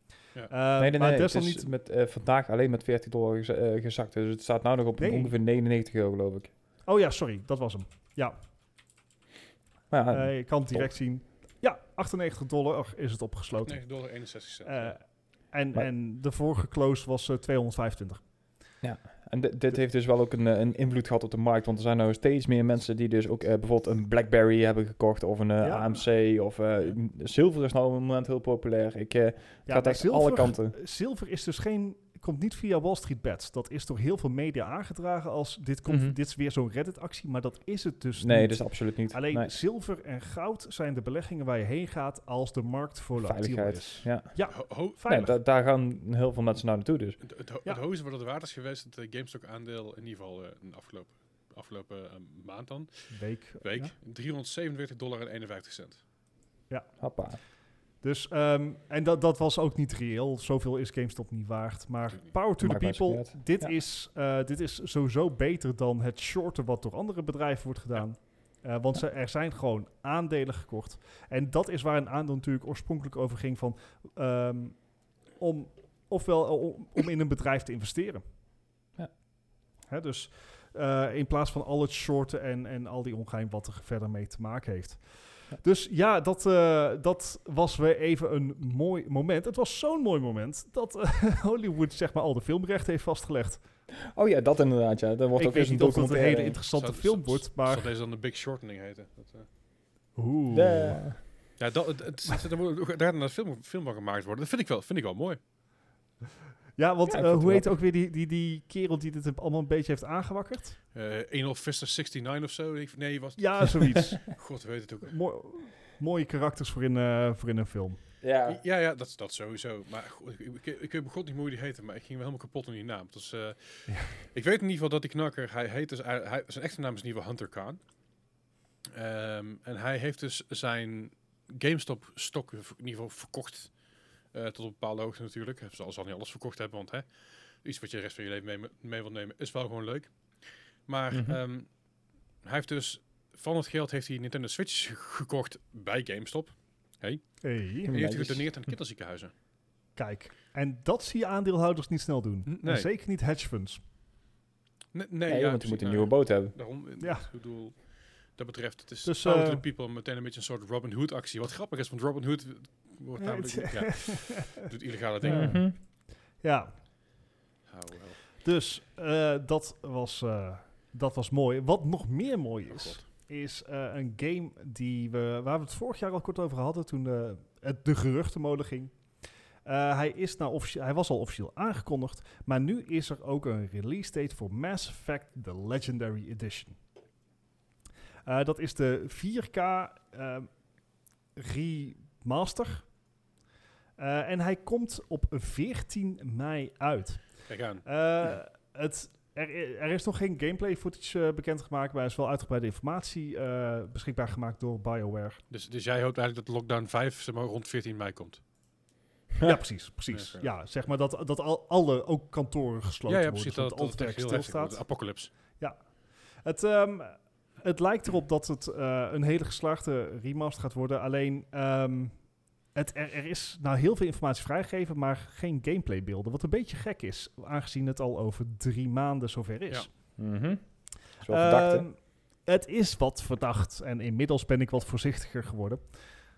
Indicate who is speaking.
Speaker 1: Ja.
Speaker 2: Eh,
Speaker 3: nee, nee,
Speaker 2: maar
Speaker 3: nee. Het is
Speaker 2: desalniet-
Speaker 3: met, eh, vandaag alleen met 40 dollar gez- eh, gezakt. Dus het staat nou nog op
Speaker 2: Nee.
Speaker 3: ongeveer 99 euro, geloof ik.
Speaker 2: Oh ja, sorry, dat was hem.
Speaker 3: Maar ja,
Speaker 2: Eh, je kan het direct zien. Ja, 98 dollar is het opgesloten.
Speaker 1: Nee, dollar 61 cent.
Speaker 2: Eh, en,
Speaker 3: Maar-
Speaker 2: en de vorige close was eh, 225.
Speaker 3: En di- dit heeft dus wel ook een, eh, een invloed gehad op de markt. Want er zijn nou steeds meer mensen die dus ook eh, bijvoorbeeld een BlackBerry hebben gekocht. Of een eh,
Speaker 2: Ja.
Speaker 3: AMC. Of eh, m- zilver is nou op het moment heel populair. Ik eh, gaat
Speaker 2: maar
Speaker 3: echt alle kanten.
Speaker 2: Zilver is dus geen, komt niet via Wall Street Bets. Dat is door heel veel media aangedragen als dit, komt,
Speaker 3: Mhm.
Speaker 2: dit is weer zo'n Reddit-actie, maar dat is het dus
Speaker 3: Nee,
Speaker 2: niet.
Speaker 3: dat is absoluut niet.
Speaker 2: Alleen
Speaker 3: Nee.
Speaker 2: zilver en goud zijn de beleggingen waar je heen gaat als de markt volatiel
Speaker 3: Veiligheid.
Speaker 2: is.
Speaker 3: Ja.
Speaker 1: Ho- ho-
Speaker 3: Nee,
Speaker 2: Veilig.
Speaker 3: da- daar gaan heel veel mensen naar naartoe dus.
Speaker 1: het, het, ho-
Speaker 2: Ja.
Speaker 1: het hoogste wat het waard is geweest, het eh, GameStop-aandeel, in ieder geval eh, in de afgelopen, afgelopen eh, maand dan,
Speaker 2: Week.
Speaker 1: week,
Speaker 2: Ja.
Speaker 1: 347 dollar en 51 cent.
Speaker 3: Hoppa.
Speaker 2: Dus, ehm, en dat, dat was ook niet reëel. Zoveel is GameStop niet waard. Maar
Speaker 1: Natuurlijk niet.
Speaker 2: power to the
Speaker 3: Maakt mij
Speaker 2: people.
Speaker 3: niet uit.
Speaker 2: Dit,
Speaker 3: Ja.
Speaker 2: is, eh, dit is sowieso beter dan het shorten wat door andere bedrijven wordt gedaan. Eh, want ze, er zijn gewoon aandelen gekocht. En dat is waar een aandeel natuurlijk oorspronkelijk over ging van... ehm, om, ofwel eh, om, om in een bedrijf te investeren.
Speaker 3: Ja.
Speaker 2: Hè, dus eh, in plaats van al het shorten en, en al die ongeheim wat er verder mee te maken heeft. Dus ja, dat, eh, dat was weer even een mooi moment. Het was zo'n mooi moment dat eh, Hollywood zeg maar al de filmrechten heeft vastgelegd.
Speaker 3: Oh ja, dat inderdaad. Ja. Dan wordt
Speaker 2: Ik
Speaker 3: ook eens
Speaker 2: weet
Speaker 3: een
Speaker 2: niet of dat een
Speaker 3: documentaire.
Speaker 2: hele interessante
Speaker 1: Zou-
Speaker 2: film
Speaker 1: zou-
Speaker 2: wordt, maar...
Speaker 1: Zal deze dan de Big Shortening heten? Dat, eh.
Speaker 2: Oeh.
Speaker 3: Ja.
Speaker 1: Ja, dat, het, het, het, er moet ook daar een film, film van gemaakt worden. Dat vind ik wel, vind ik wel mooi.
Speaker 2: Ja, want
Speaker 3: Ja, ik
Speaker 2: eh,
Speaker 3: vind het
Speaker 2: hoe heet ook weer die, die, die kerel die dit allemaal een beetje heeft aangewakkerd?
Speaker 1: Eh Adolf Vester 69 of zo. Ik- Nee, was,
Speaker 2: Ja, zoiets.
Speaker 1: god weet het ook.
Speaker 2: Mooi- mooie karakters voor in, eh, voor in een film.
Speaker 3: Ja.
Speaker 1: Ja, ja, dat, dat sowieso. Maar goh, ik, ik, ik weet bij god niet meer hoe die heette, maar ik ging wel helemaal kapot aan die naam. Dus, eh,
Speaker 2: Ja.
Speaker 1: Ik weet in ieder geval dat die knakker, hij heet dus, hij, hij- zijn echte naam is in ieder geval Hunter Khan. Ehm, en hij heeft dus zijn GameStop stok in ieder geval verkocht. eh, tot op een bepaalde hoogte natuurlijk. Hij zal, zal niet alles verkocht hebben, want hè, iets wat je de rest van je leven mee, mee wilt nemen is wel gewoon leuk. Maar
Speaker 3: Mhm.
Speaker 1: ehm, hij heeft dus van het geld heeft hij Nintendo Switch gekocht bij GameStop.
Speaker 2: Hey.
Speaker 1: En die heeft hij
Speaker 3: Netjes.
Speaker 1: gedoneerd aan de kinderziekenhuizen.
Speaker 2: Kijk, en dat zie je aandeelhouders niet snel doen.
Speaker 1: N- nee.
Speaker 2: En zeker niet hedge funds.
Speaker 1: Nee, nee,
Speaker 3: Nee,
Speaker 1: ja,
Speaker 3: want je moet
Speaker 1: precies.
Speaker 3: een
Speaker 1: Nou,
Speaker 3: nieuwe boot hebben.
Speaker 1: Daarom,
Speaker 2: Ja.
Speaker 1: ja. ik bedoel, dat betreft, het is
Speaker 2: Dus,
Speaker 1: dus,
Speaker 2: eh,
Speaker 1: the people meteen een beetje een soort Robin Hood actie. Wat grappig is, want Robin Hood wordt
Speaker 2: Ja,
Speaker 1: namelijk,
Speaker 2: het-
Speaker 1: ja, doet illegale dingen.
Speaker 2: Ja.
Speaker 3: Mhm.
Speaker 2: Ja,
Speaker 1: Hou wel.
Speaker 3: Oh,
Speaker 2: Dus eh, dat, was, eh, dat was mooi. Wat nog meer mooi
Speaker 1: Oh,
Speaker 2: is,
Speaker 1: God.
Speaker 2: is eh, een game die we, waar we het vorig jaar al kort over hadden toen eh, het de geruchtenmolen ging. Eh, hij, is nou officie- hij was al officieel aangekondigd, maar nu is er ook een release date voor Mass Effect The Legendary Edition. Eh, dat is de 4K ehm, remaster. Eh, en hij komt op 14 mei uit.
Speaker 1: Kijk aan.
Speaker 2: Eh, het, er, i- er is nog geen gameplay footage eh, bekendgemaakt, maar er is wel uitgebreide informatie eh, beschikbaar gemaakt door BioWare.
Speaker 1: Dus, dus jij hoopt eigenlijk dat lockdown 5 zeg maar, rond 14 mei komt?
Speaker 2: Ja, precies. precies.
Speaker 1: Ja,
Speaker 2: Ja,
Speaker 1: oké.
Speaker 2: zeg maar dat, dat al, alle ook kantoren gesloten
Speaker 1: ja, ja,
Speaker 2: worden,
Speaker 1: precies.
Speaker 2: zodat
Speaker 1: Dat,
Speaker 2: al
Speaker 1: dat
Speaker 2: het
Speaker 1: het
Speaker 2: werk
Speaker 1: echt heel heftig wordt.
Speaker 2: stilstaat.
Speaker 1: Apocalypse.
Speaker 2: Het, ehm, het lijkt erop dat het eh, een hele geslaagde remaster gaat worden. Alleen, ehm, het, er, er is nou heel veel informatie vrijgegeven, maar geen gameplaybeelden. Wat een beetje gek is, aangezien het al over drie maanden zover is.
Speaker 1: Ja.
Speaker 3: Mhm. Dat is wel
Speaker 1: Eh,
Speaker 3: verdacht, hè?
Speaker 2: Ehm, het is wat verdacht. En inmiddels ben ik wat voorzichtiger geworden.